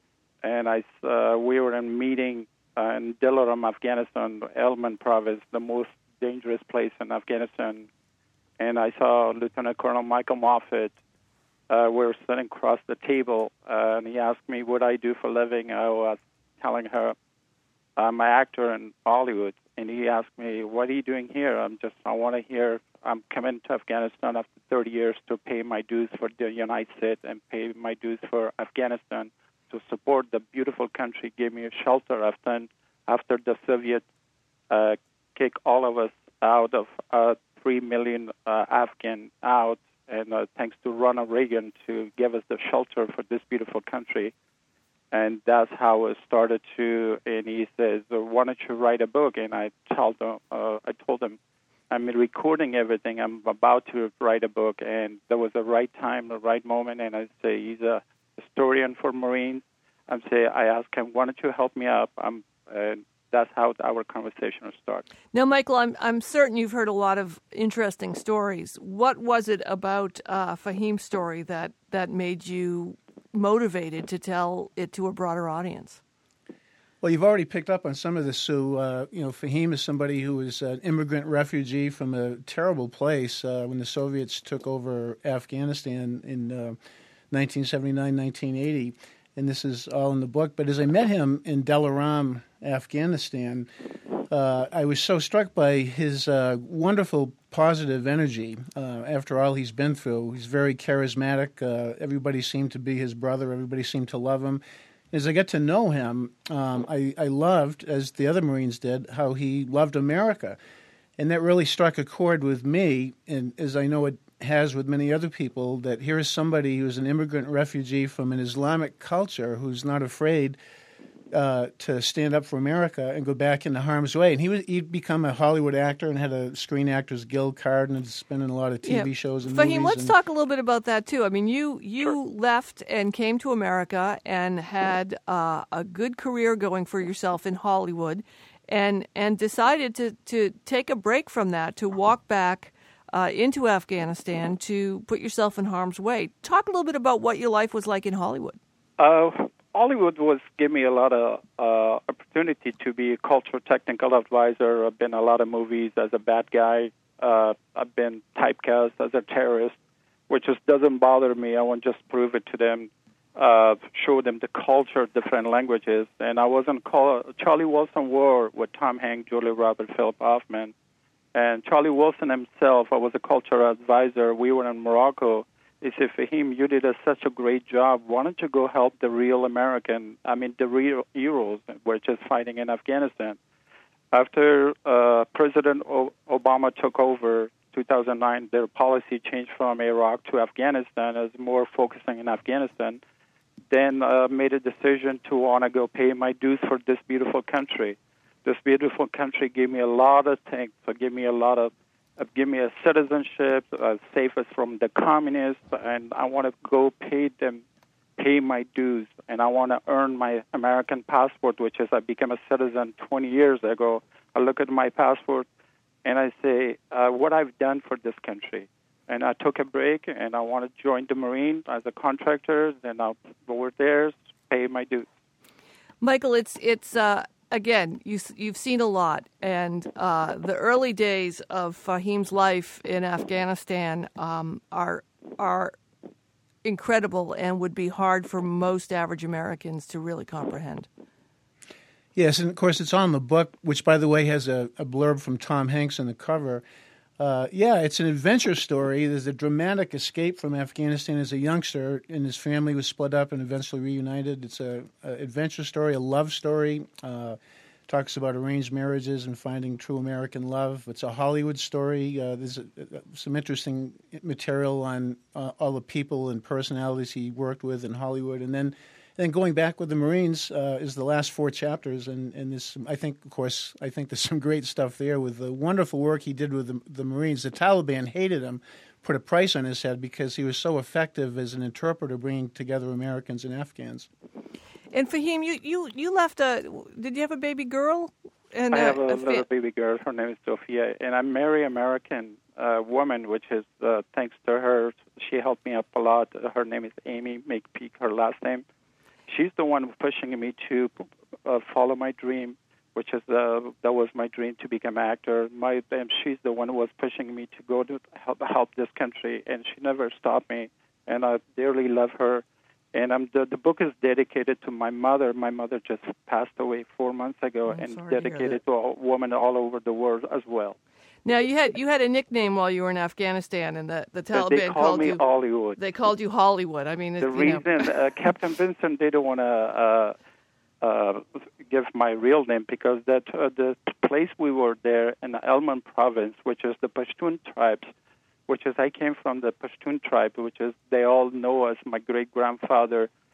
and I uh, we were in meeting in Delaram, Afghanistan, Helmand province, the most dangerous place in Afghanistan. And I saw Lieutenant Colonel Michael Moffett. Uh, we were sitting across the table, uh, and he asked me what I do for a living. I was telling her I'm an actor in Hollywood, and he asked me, "What are you doing here?" I'm just, I want to hear. I'm coming to Afghanistan after 30 years to pay my dues for the United States and pay my dues for Afghanistan to support the beautiful country. Gave me a shelter after after the Soviet uh, kick all of us out of uh, three million uh, Afghan out, and uh, thanks to Ronald Reagan to give us the shelter for this beautiful country. And that's how it started to. And he says, "Why don't you write a book?" And I told him, uh, I told him, I'm recording everything. I'm about to write a book, and there was the right time, the right moment. And I say, he's a historian for Marines. I'm say, I asked him, "Why don't you help me up?" I'm and that's how our conversation starts. start. Now, Michael, I'm I'm certain you've heard a lot of interesting stories. What was it about uh, Fahim's story that that made you motivated to tell it to a broader audience? Well, you've already picked up on some of this, Sue. Uh, you know, Fahim is somebody who was an immigrant refugee from a terrible place uh, when the Soviets took over Afghanistan in 1979, uh, 1980 and this is all in the book. But as I met him in Delaram, Afghanistan, uh, I was so struck by his uh, wonderful positive energy. Uh, after all he's been through, he's very charismatic. Uh, everybody seemed to be his brother. Everybody seemed to love him. As I got to know him, um, I, I loved, as the other Marines did, how he loved America. And that really struck a chord with me, and as I know it has with many other people that here is somebody who's an immigrant refugee from an Islamic culture who's not afraid uh, to stand up for America and go back into harm's way. And he was he'd become a Hollywood actor and had a Screen Actors Guild card and has been in a lot of TV yeah. shows and Fahim, let's and, talk a little bit about that too. I mean, you you sure. left and came to America and had uh, a good career going for yourself in Hollywood, and and decided to to take a break from that to walk back uh, into Afghanistan to put yourself in harm's way. Talk a little bit about what your life was like in Hollywood. Uh, Hollywood was give me a lot of uh, opportunity to be a cultural technical advisor. I've been a lot of movies as a bad guy. Uh, I've been typecast as a terrorist, which just doesn't bother me. I want to just prove it to them, uh, show them the culture, different languages. And I wasn't called Charlie Wilson War with Tom Hanks, Julia Roberts, Philip Hoffman, and Charlie Wilson himself. I was a cultural advisor. We were in Morocco he said, Fahim, you did a, such a great job. Why don't you go help the real American, I mean, the real heroes, which is fighting in Afghanistan? After uh, President o- Obama took over 2009, their policy changed from Iraq to Afghanistan as more focusing in Afghanistan. Then uh, made a decision to want to go pay my dues for this beautiful country. This beautiful country gave me a lot of things. So gave me a lot of uh, give me a citizenship, uh, save us from the communists, and I want to go pay them, pay my dues, and I want to earn my American passport, which is I became a citizen 20 years ago. I look at my passport and I say, uh, what I've done for this country. And I took a break and I want to join the Marine as a contractor. Then I'll go over there, pay my dues. Michael, it's it's uh, again, you, you've seen a lot, and uh, the early days of Fahim's life in Afghanistan um, are are incredible and would be hard for most average Americans to really comprehend. Yes, and of course it's on the book, which by the way has a, a blurb from Tom Hanks on the cover. Uh, yeah, it's an adventure story. There's a dramatic escape from Afghanistan as a youngster, and his family was split up and eventually reunited. It's a, adventure story, a love story. Uh, talks about arranged marriages and finding true American love. It's a Hollywood story. Uh, there's a, some interesting material on uh, all the people and personalities he worked with in Hollywood, and then then going back with the Marines uh, is the last four chapters, and and this I think, of course, I think there's some great stuff there with the wonderful work he did with the, the Marines. The Taliban hated him, put a price on his head because he was so effective as an interpreter, bringing together Americans and Afghans. And Fahim, you you you left a. Did you have a baby girl? And I have a, a little baby girl. Her name is Sophia, and I marry American uh, woman, which is uh, thanks to her. She helped me up a lot. Her name is Amy McPeak. Her last name she's the one pushing me to uh, follow my dream, which is the that was my dream to become an actor. My and she's the one who was pushing me to go to help help this country, and she never stopped me. And I dearly love her. And I'm the, the book is dedicated to my mother. My mother just passed away four months ago, I'm and dedicated to, to a woman all over the world as well. Now you had you had a nickname while you were in Afghanistan, and the, the Taliban they call called me you Hollywood. They called you Hollywood. I mean, the reason uh, Captain Vincent didn't want to uh, uh, give my real name because that uh, the place we were there in the Helmand province, which is the Pashtun tribes, which is I came from the Pashtun tribe, which is they all know as my great grandfather.